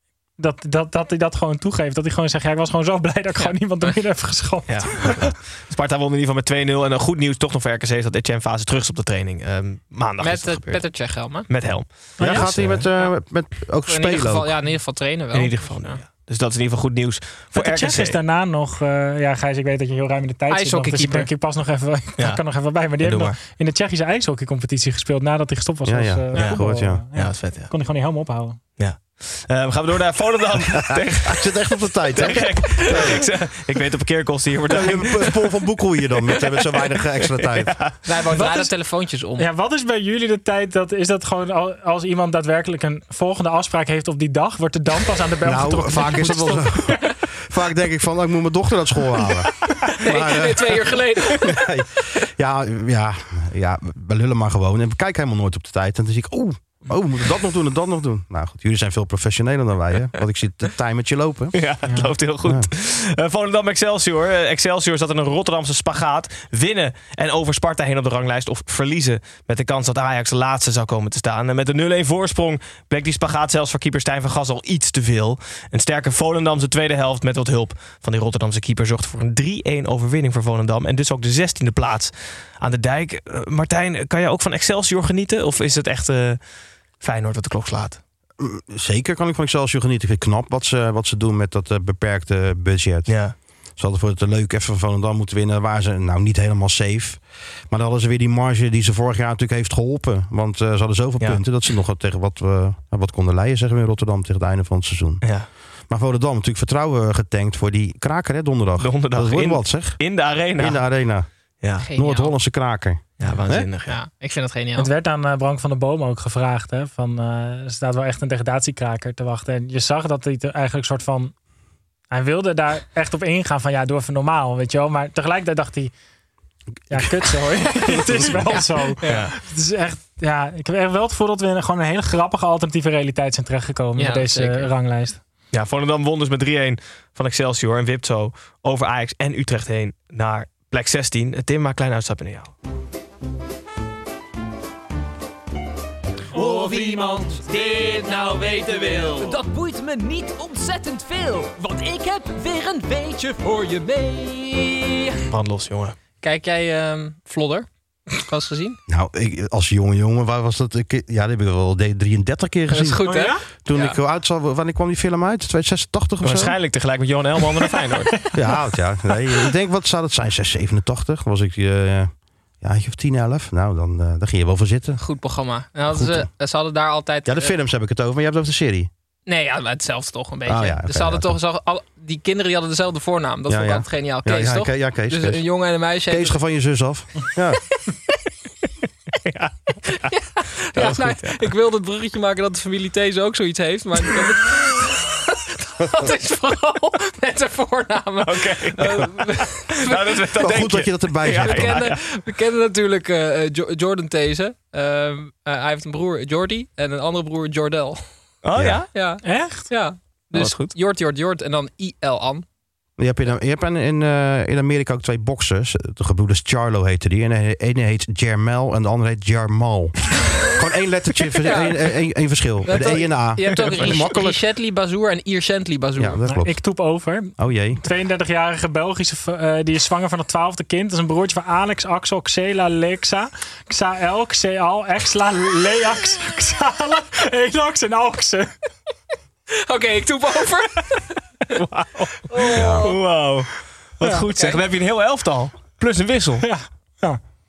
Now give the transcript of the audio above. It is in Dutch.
dat, dat, dat hij dat gewoon toegeeft. Dat hij gewoon zegt, ja, ik was gewoon zo blij dat ik gewoon niemand door midden heb geschopt. Ja. Sparta won in ieder geval met 2-0. En een goed nieuws toch nog voor RKC is dat Etienne Fase terug is op de training. Ehm, maandag is Met dat uh, gebeurd. Peter Tjechhelm, hè? Met helm. Ja, ja? gaat hij met, eh, met, met ook In ieder spelen geval, ook? ja, in ieder geval trainen wel. In ieder geval. Ja. ja. Dus dat is in ieder geval goed nieuws voor Met de Tsjech RKC. is daarna nog, eh, ja Gijs, ik weet dat je heel ruim in de tijd zit. nog, Dus ik denk, ik pas nog even, ik Ja. kan nog even bij. Maar die Ja, heeft nog in de Tsjechische ijshockeycompetitie gespeeld nadat hij gestopt was. Ja, als, ja. eh, Ja, gehoord, ja. Ja, dat is vet. Ja. Kon hij gewoon niet helemaal ophouden. Ehm, gaan we door naar Volendam. tegen, Ik zit echt op de tijd. hè? tegen, tegen- ik, zeg- ik weet de parkeerkosten hier. Wordt Ja, je hebt een Paul van Boekel hier dan, met, met zo weinig eh, extra tijd. Wij hebben Wat draaien is- telefoontjes om. Ja, wat is bij jullie de tijd? Dat, is dat gewoon al- als iemand daadwerkelijk een volgende afspraak heeft op die dag, wordt de dan pas aan de bel Nou, getrokken? vaak is het wel zo. Vaak denk ik van, oh, ik moet mijn dochter uit school halen. Maar, eh, Twee uur geleden. nee. ja, ja, ja, we lullen maar gewoon. En we kijken helemaal nooit op de tijd. En dan zie ik, oeh, Oh, we moeten dat nog doen en dat nog doen. Nou goed, jullie zijn veel professioneler dan wij, hè? Want ik zie het timertje lopen. Ja, het loopt heel goed. Eh Volendam Excelsior. Eh, Excelsior zat in een Rotterdamse spagaat. Winnen en over Sparta heen op de ranglijst. Of verliezen met de kans dat Ajax laatste zou komen te staan. En met de 0-1 voorsprong bleek die spagaat zelfs voor keeper Stijn van Gas al iets te veel. Een sterke Volendamse tweede helft met wat hulp van die Rotterdamse keeper zorgde voor een 3-1 overwinning voor Volendam. En dus ook de 16e plaats aan de dijk. Eh, Martijn, kan jij ook van Excelsior genieten? Of is het echt eh Feyenoord wat de klok slaat? Zeker kan ik van Excelsior genieten. Ik vind het knap wat ze, wat ze doen met dat eh, beperkte budget. Ja. Ze hadden voor het leuk even van Volendam moeten winnen. Waar ze nou niet helemaal safe. Maar dan hadden ze weer die marge die ze vorig jaar natuurlijk heeft geholpen. Want eh, ze hadden zoveel Ja. punten dat ze nog wat tegen wat, eh, wat konden leiden zeggen we in Rotterdam tegen het einde van het seizoen. Ja. Maar Volendam natuurlijk vertrouwen getankt voor die kraker hè, donderdag. Donderdag Dat wordt wat zeg. In de arena. In de arena. Ja. Noord-Hollandse kraker. Ja, waanzinnig. Ja. Ja, ik vind het geniaal. Het werd aan eh, Brank van der Boom ook gevraagd. Hè, van, eh, er staat wel echt een degradatiekraker te wachten. En je zag dat hij er eigenlijk soort van... Hij wilde daar echt op ingaan van ja, doe even normaal, weet je wel. Maar tegelijkertijd dacht hij... Ja, kut zo hoor. het is wel zo. Ja. Het is echt... Ja, ik heb echt wel het gevoel dat we in gewoon een hele grappige alternatieve realiteit zijn terechtgekomen Ja, met deze zeker. ranglijst. Ja, Volendam won dus met 3-1 van Excelsior en wipt zo over Ajax en Utrecht heen naar plek 16. Tim, maak een klein uitstapje naar jou. Of iemand dit nou weten wil. Dat boeit me niet ontzettend veel. Want ik heb weer een beetje voor je mee. Brandlos, jongen. Kijk jij ehm Vlodder? Wel eens gezien? Nou, ik, als jonge jongen, waar was dat? Ik, ja, dat heb ik wel 33 keer Dat gezien. is goed, hè? Toen Ja. ik uit zag, wanneer kwam die film uit? 286 of zo? Waarschijnlijk tegelijk met Johan Elman naar Feyenoord. Ja, oud, ja. Nee, ik denk, wat zou dat zijn? 687? Was ik eh ja, of 10, 11? Nou, dan, eh dan ging je wel voor zitten. Goed programma. En hadden Goed, ze, ze hadden daar altijd... Ja, de eh, films heb ik het over, maar je hebt het over de serie. Nee, ja, maar hetzelfde toch een beetje. Oh, ja, oké, dus ze hadden ja, toch, zo, al, die kinderen die hadden dezelfde voornaam. Dat Ja, vond ik ja. altijd geniaal. Kees, ja, toch? Ke- ja, Kees, Dus Kees. een jongen en een meisje. Kees, ga van je zus af. Ja. Is nou, goed, ja. Ik wilde het bruggetje maken dat de familie Thees ook zoiets heeft. Maar dat, is vooral met de voornamen. Oké. Eh, Nou, dat, dat Wel denk goed dat je dat erbij Ja, zegt. we, ja, kennen, ja. we kennen natuurlijk eh, eh, Jo- Jordan These. Ehm, eh, hij heeft een broer, Jordi. En een andere broer, Jordel. Oh ja? Ja, Echt? ja. Dus is goed. Jord, Jord, Jord. En dan I-L-An. Je hebt in, je hebt in, in, eh, in Amerika ook twee boxers. De gebroeders Charlo heten die. En de ene heet Jermel en de andere heet Jarmal. Gewoon één lettertje, één, één, één verschil. De E en de A. Je hebt ook. Richetli Bazour en Irshentli Bazour. Ja, dat klopt. ik toep over. Oh jee. 32-jarige Belgische eh, die is zwanger van het twaalfde kind. Dat is een broertje van Alex, Axel, Xela, Lexa, Xael, Xeal, Exla, Leax, Xala, Enox en Alxe. Oké, ik toep over. Wow. Wat Ja. goed zeg. Dan heb je een heel elftal. Plus een wissel. Ja, ja.